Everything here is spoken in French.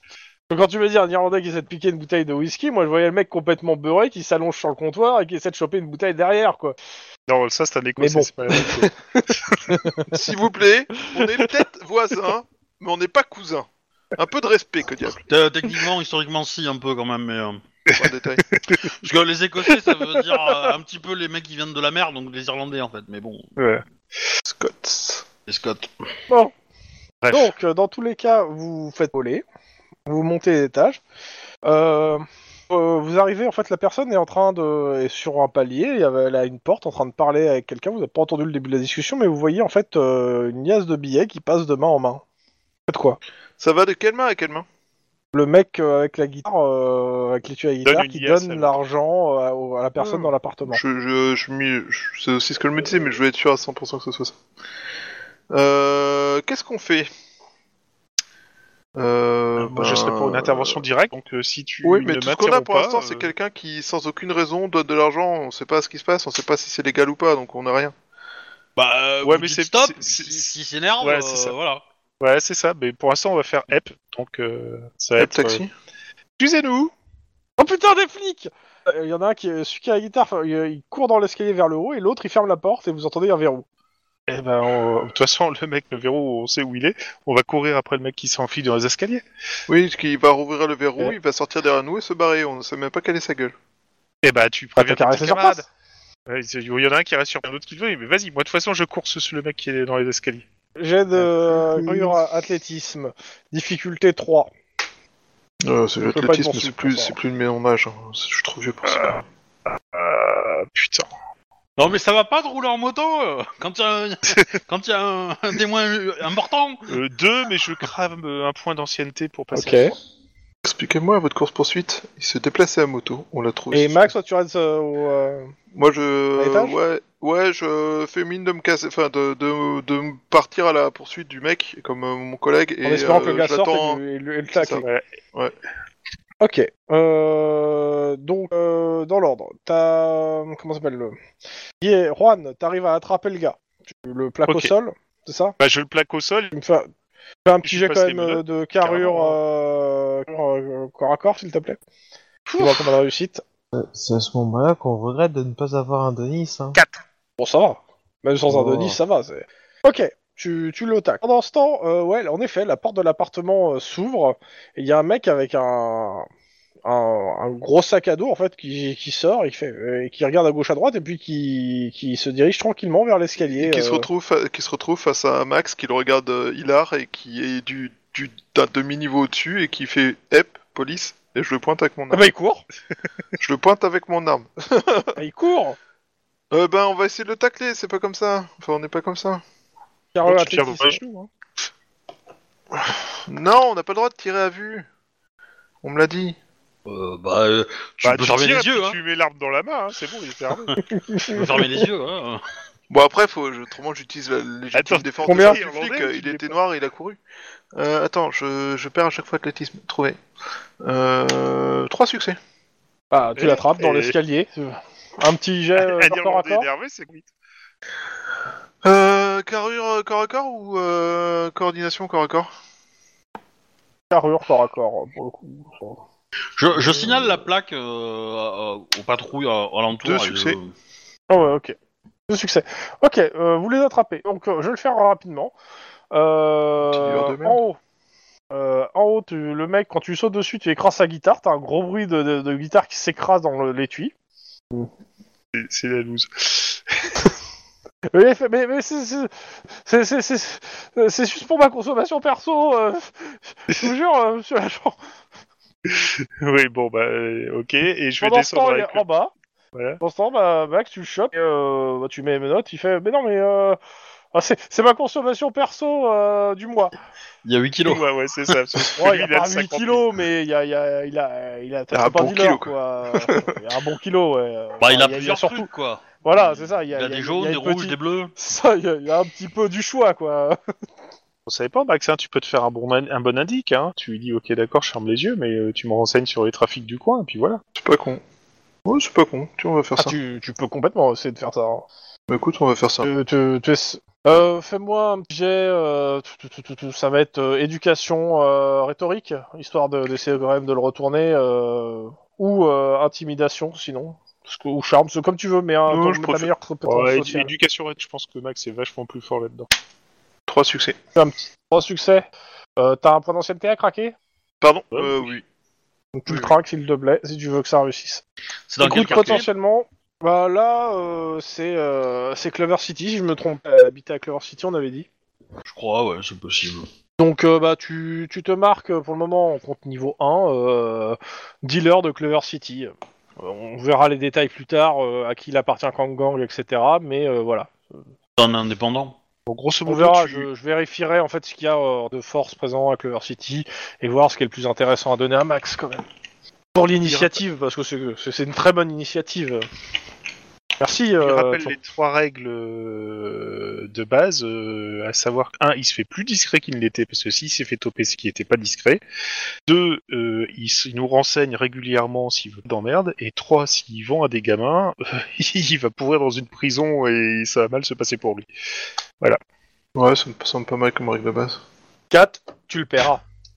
Parce que Quand tu me dis un Irlandais qui essaie de piquer une bouteille de whisky, moi je voyais le mec complètement beurré qui s'allonge sur le comptoir et qui essaie de choper une bouteille derrière, quoi. Non, ça c'est un écossais, bon. c'est pas la même chose. S'il vous plaît, on est peut-être voisins, mais on n'est pas cousins. Un peu de respect, que diable. Euh, Techniquement, historiquement, si, un peu quand même, mais. euh, Pas de détail. Parce que les Écossais, ça veut dire euh, un petit peu les mecs qui viennent de la mer, donc les Irlandais en fait, mais bon, Scott. les Scots. Bref. Donc, euh, dans tous les cas, vous vous faites voler, vous montez les étages. Euh, euh, vous arrivez, en fait, la personne est en train de. est sur un palier, il y avait- elle a une porte en train de parler avec quelqu'un, vous n'avez pas entendu le début de la discussion, mais vous voyez, en fait, euh, une liasse de billets qui passe de main en main. Faites quoi Ça va de quelle main à quelle main Le mec euh, avec la guitare, euh, avec les tuyaux à guitare, une qui liasse, donne elle. l'argent euh, au- à, la personne Hmm. dans l'appartement. Je, je, je, m'y- je- C'est aussi ce que je me disais, mais je voulais être sûr à 100% que ce soit ça. Euh, Qu'est-ce qu'on fait euh, Moi, je serais pour une ben, intervention directe, donc euh, si tu Oui, ne mais tout ce qu'on a m'interromps pour pas, l'instant, euh, c'est quelqu'un qui, sans aucune raison, donne de l'argent. On sait pas ce qui se passe, on sait pas si c'est légal ou pas, donc on a rien. Bah, Ouais, vous mais dites c'est- stop, c'est- si- c'est- s'ils s'énervent, Ouais, c'est euh, ça. voilà. Ouais, c'est ça, mais pour l'instant, on va faire EP, donc euh, ça va Le être... euh, taxi. Excusez-nous Oh putain, des flics Euh, Il y en a un qui est celui qui a la guitare, enfin, il, il court dans l'escalier vers le haut, et l'autre, il ferme la porte, et vous entendez un verrou. Eh ben, on- de toute façon, le mec, le verrou, on sait où il est, on va courir après le mec qui s'enfuit dans les escaliers. Oui, qui va rouvrir le verrou, Ouais. il va sortir derrière nous et se barrer. On ne sait même pas quelle est sa gueule. Eh ben, tu Bah, préviens t'as qu'à tes rester sur camarades. place. Ouais, c'est- Il y en a un qui reste sur un autre qui le veut, mais vas-y, moi, de toute façon, je cours sur sur le mec qui est dans les escaliers. J'ai de euh, allure à athlétisme, difficulté 3. Euh, c'est pas l'athlétisme, être c'est poursuivi plus, pour ça. c'est plus de mon âge. hein. Je suis trop vieux pour ça. Ah. Ah, Euh, putain. Non, mais ça va pas de rouler en moto euh, quand il y a, un- quand il y a un, un témoin euh, important. Euh, deux, mais je crame euh, un point d'ancienneté pour passer. Ok. Expliquez-moi votre course-poursuite. Il se déplaçait à moto, on l'a trouvé. Et Max, toi, tu restes euh, au. euh, Moi À je. l'étage Ouais, ouais, je fais mine de me casser. Enfin, de, de, de me partir à la poursuite du mec, comme euh, mon collègue. Et, en espérant que le euh, gars sorte j'attends- et, lui- et lui- et le C'est tacle. ça. Ok. Euh, donc, euh, dans l'ordre, t'as. euh, Comment s'appelle le. Yeah, Juan, t'arrives à attraper le gars. Tu le plaques Ok. au sol, c'est ça Bah, je le plaque au sol. Tu me fais, tu fais un petit Je jet passe quand les même euh, menottes, de carrure carrément. euh, euh, corps à corps, s'il te plaît. Tu vois comment la réussite. C'est à ce moment-là qu'on regrette de ne pas avoir un Denis. Hein. Bon, ça va. Même sans un Oh. Denis, ça va. c'est- Ok, tu, tu le tacles. Pendant ce temps, euh, ouais, en effet, la porte de l'appartement euh, s'ouvre. et Il y a un mec avec un, un, un gros sac à dos, en fait, qui, qui sort, et qui, fait, et qui regarde à gauche, à droite, et puis qui, qui se dirige tranquillement vers l'escalier. qui, se euh. retrouve fa- qui se retrouve face à Max qui le regarde euh, hilar et qui est du, du, d'un demi-niveau au-dessus et qui fait Hep, police, et je le pointe avec mon Ah arme. bah, il court Je le pointe avec mon arme. Ah, Il court Euh, ben, on va essayer de le tacler, c'est pas comme ça. Enfin, on n'est pas comme ça. Car Donc, euh, tu tires athlétisme. dans Non, on n'a pas le droit de tirer à vue. On me l'a dit. Euh, bah, euh, tu Bah, peux fermer tires les et yeux, puis hein. Tu mets l'arme dans la main, hein, c'est bon, il est fermé. Tu peux fermer les yeux, hein. Bon, après, faut, je- autrement, j'utilise la légitime Attends, défense combien de Irlandais, flic. ou tu Il l'es était pas noir et il a couru. Euh, attends, je, je perds à chaque fois athlétisme. Trouvé. Euh, trois succès. Ah, tu Et- l'attrapes dans et- l'escalier. Un petit jet euh, Un corps à Irlandais corps. énervé, c'est vite. Euh, carrure euh, corps à corps ou euh, coordination corps à corps Carrure corps à corps, pour le coup. Je, je signale la plaque euh, à- à- aux patrouilles euh, alentour. Deux et je- succès. Ah ouais, ok. Deux succès. Ok, euh, vous les attrapez. Donc, euh, je vais le faire rapidement. Euh, Petit viveur de merde. en haut. Euh, en haut, tu- le mec, quand tu sautes dessus, tu écrases sa guitare. T'as un gros bruit de, de- de guitare qui s'écrase dans le- l'étui. C'est- C'est la loose. Mais, il fait- mais, mais c'est- c'est- c'est- c'est- c'est euh, c'est juste pour ma consommation perso. euh, je vous jure, euh, monsieur l'agent. oui, bon, bah, euh, ok, et je vais Pendant ce temps, descendre il avec est le- en bas. Voilà. Pendant ce temps, bah, Max, tu le chopes. et, euh, bah, tu mets mes notes. Il fait Mais non, mais euh, ah, c'est c'est ma consommation perso euh, du mois. Il y a 8 kilos. Ouais, ouais, c'est ça. parce que Ouais, il lui, a le pas 8 50 kilos, mais il y a, il y a, il a, il a, Il a un pas bon dealer, kilo, quoi. il a un bon kilo, ouais. Bah, il a y y plusieurs trucs, quoi. Voilà, c'est ça. Il y a, il y a- des il jaunes, y a des une rouges, petite- des bleus. C'est ça, il y, a, il y a un petit peu du choix, quoi. On savait pas, Max, hein, tu peux te faire un bon, in- un bon indique. Hein. Tu lui dis, ok, d'accord, je ferme les yeux, mais euh, tu me renseignes sur les trafics du coin, et puis voilà. C'est pas con. Ouais, c'est pas con. Tu on va faire Ah, ça. tu, tu peux complètement essayer de faire ça. hein. Bah, écoute, on va faire ça. Tu- tu- tu essaies- Euh, Fais-moi un petit jet, euh, tout, tout, tout, tout, tout, ça va être euh, éducation euh, rhétorique, histoire de- d'essayer quand même de le retourner, euh, ou euh, intimidation, sinon, Parce que- ou charme, c'est comme tu veux, mais un, Non, ton- je ta préfère- meilleure compétence Ouais, édu- sociale. éducation, ouais, je pense que Max est vachement plus fort là-dedans. Trois succès. Trois succès. Euh, T'as un point d'ancienneté à craquer Pardon Euh, oui. Donc tu Oui, oui. le craques s'il te plaît, si tu veux que ça réussisse. C'est dans quel Écoute, quartier potentiellement, bah là, euh, c'est euh, c'est Clover City, si je me trompe. Elle habitait à Clover City, on avait dit. Je crois, ouais, c'est possible. Donc, euh, bah, tu, tu te marques euh, pour le moment en compte niveau 1, euh, dealer de Clover City. Euh, on verra les détails plus tard, euh, à qui il appartient Kang Gang, etc. Mais euh, voilà. T'es un indépendant Bon, grosso On modo, verra, tu- je, je vérifierai en fait ce qu'il y a euh, de force présent à Clover City et voir ce qui est le plus intéressant à donner à Max quand même. Pour l'initiative, parce que c'est- c'est c'est une très bonne initiative. Merci. Je euh, rappelle ton- les trois règles euh, de base, euh, à savoir un, il se fait plus discret qu'il ne l'était parce que s'il s'est fait toper, c'est qu'il n'était pas discret. Deux, euh, il, s- il nous renseigne régulièrement s'il veut d'emmerde. Et trois, s'il vend à des gamins, euh, il va pourrir dans une prison et ça va mal se passer pour lui. Ouais, ça me semble pas mal comme règle de base. 4, tu le paieras.